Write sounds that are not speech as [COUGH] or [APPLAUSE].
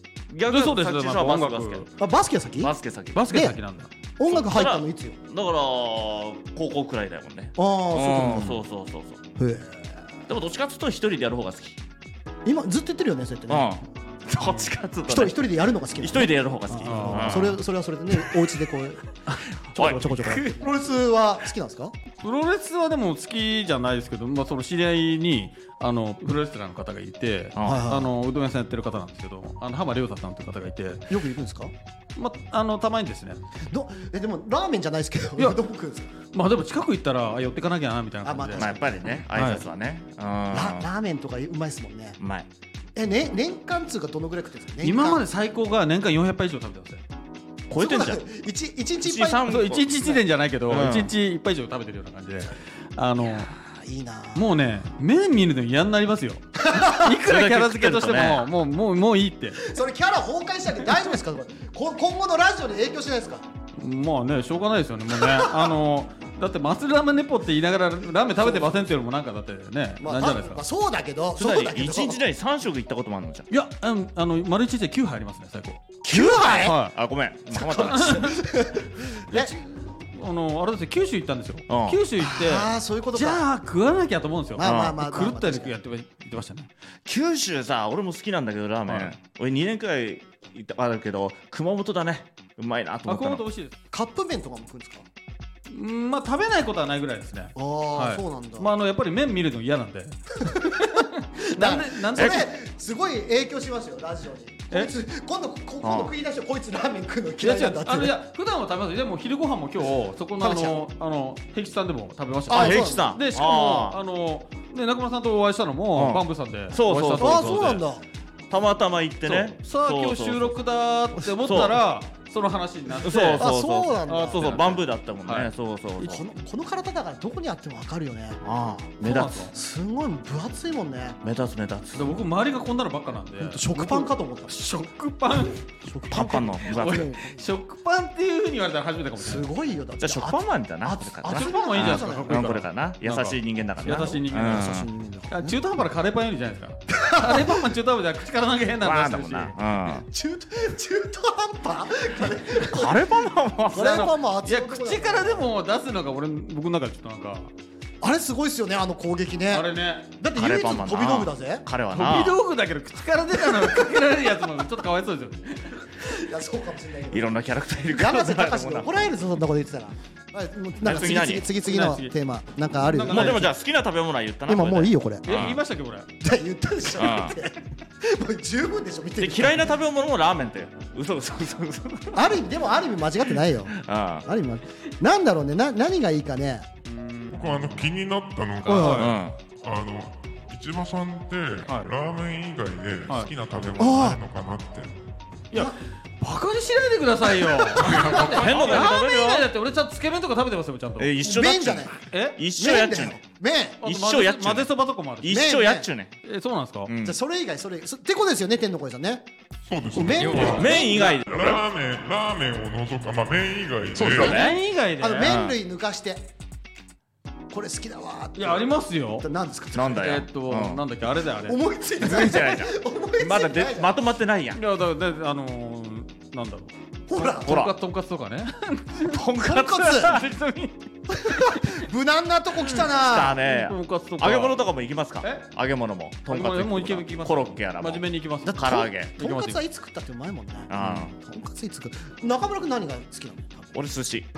逆でにそうですさっよきのなんかは音バスケバス楽ケあバスケ先バスケ先だかバスケ先なんだ音楽入ったのいつよら高校くらいだもんねああうんそそうそうそうそううかへえでもどっちかっつうと一人でやる方が好き今ずっと言ってるよねそうやってうねんどっちかっつう一と人ね一人でやるのが好きなの一人でやる方が好きあうんそれそれはそれでねお家でこうちょこちょこちょこちょこプロレスは好きなんですかプロレスはでも好きじゃないですけど、まあ、その知り合いにあのプロレスラーの方がいてうんはいあのうどん屋さんやってる方なんですけどあの浜亮太さんという方がいて、よく行くんですかまあ、あのたまにですねどえでもラーメンじゃないですけどいやどこ食うんですかまあでも近く行ったらあ寄ってかなきゃなみたいなあまあ感じで、まあやっぱりね挨拶はねうんララーメンとかうまいですもんねうまいえね年間通がどのぐらい食ってるんですか年間今まで最高が年間400杯以上食べてますよ超えてんじゃんそうだ一一日い一三っそう一日一年じゃないけど、うん一日一杯以上食べてるような感じで、あのぱいいいなもうね麺見るの嫌になりますよ。いくらキャラ付けとしてそれだけも、もうもうもういいって。それキャラ崩壊したけど大丈夫ですかこれこ今後のラジオに影響しないですかまあねしょうがないですよね。もうね [LAUGHS] あのだってマスラーメンネポって言いながらラーメン食べてませんっていうのもなんかだってね、まなあんじゃないですまかあ。そうだけどつまそうりだけど一日内三食行ったこともあるのじゃんいやあのあの丸一日で九杯ありますね最高。九杯はあごめんたまったなえい。あのあれですよ九州行ったんですようん。九州行って。ああそういうことじかゃあ食わなきゃと思うんですよ。まあまあまあまあ狂ったようにやってま言ってましたね。九州さ俺も好きなんだけどラーメはンい俺二年くらい行ったあるけど熊本だねうまいなとあ、思った熊の本美味しいです。カップ麺とかも食うんですかうんまあ食べないことはないぐらいですね。ああ、はいそうなんだ、まああのやっぱり麺見るの嫌なんで。なんでなんそれですごい影響しますよラジオにこえいつ今度こ今ああ度食い出してこいつラーメン食うのい嫌やい違なんうだってあのいや普段は食べますよでも昼ご飯も今日そこのあ食べちゃのあの平吉さんでも食べましたああね平吉さんでしかあもーあのね中村さんとお会いしたのもうんバンブーさんでそうそうお会いしたといああこそうとでなんだたまたま行ってねそうさあ今日収録だーって思ったらその話になってそうそうあそうなんだあそうそうバンブーだったもんね、はいそうそうそこうのこの体だからどこにあっても分かるよねああ目立つすごい分厚いもんね目立つ目立で僕周りがこんなのばっかなんでほんと食パンかと思った食パンつパンパンの分厚いうん食パンっていうふうに言われたら初めてかもしすれないごいよだっじてゃあ食パンマンだなこれかあなあ食パンもいいじゃないですかうんこれかな優んかしい人間だからな優しい人間だうん優しい人間だからあ中途半端なカレーパンよりじゃないですか [LAUGHS] カレーパンは中途半端じゃ口からなんか変なバー話ンだだもしんな、中途中途半端カレーうん、カレーパンマンはカレーパンもい熱や口からでも出すのが俺僕の中でちょっとなんかあれすごいっすよねあの攻撃ねあれねだってカレ唯一ーパンマのン飛び道具だぜ彼は飛なび道具だけど口から出たのがかけられるやつもちょっとかわいそうですよねいやそうかもしれないけどいろんなキャラクターいるから山瀬隆もにうな怒られるぞそんなこと言ってたらはいもうなんか次次何々次々の次々テーマなんかあるよなんもうかでもじゃあ好きな食べ物は言ったな今もういいよよこれえ言いましたっけこれじゃ言ったでしょああ見てもう十分でしょ見てでる嫌いな食べ物もラーメンって嘘嘘嘘嘘ある意味でもある意味間違ってないよあある意味なんだろうねな何がいいかね僕あの気になったのあ、が、いあの市場さんって、ラーメン以外で好きな食べ物はいないのかなって、いやバカにしないでくださいよ [LAUGHS] だって変なラこと食べーメンる以よ外だって俺ちゃんとつけ麺とか食べてますよちゃんとうんええ一緒だっ麺ちじゅうゃなねい一緒や麺っちだゅうよね麺あと一生やっちゅうね混ぜそばとかもあるし一生やっちゅうねえそうなんですかうんじゃあそれ以外それ以外そってことですよね天の声さんねそうですね麺要は麺以外でラーメンラーメンを除くまあ麺以外でそうだね麺以外であの麺類抜かしてこれ好きだわーっていやありますよ何ですかなんだよえっとうんなんだっけあれだよあれ思いついてないいてないじゃん [LAUGHS] 思いついてないじゃんまだでまとまってないやんいやだだあのー、なんだろうほらほら [LAUGHS] とんかつとんかつとかねとんかつ別に無難なとこ来ただなねうんとんかつとか揚げ物とかも行きますかえ揚げ物もとんかつもういけいけますコロッケやらも真面目にいきますだって唐揚げとんかつはいつ食ったってうまいもんねあとんかついつ食う中村君何が好きなの俺寿司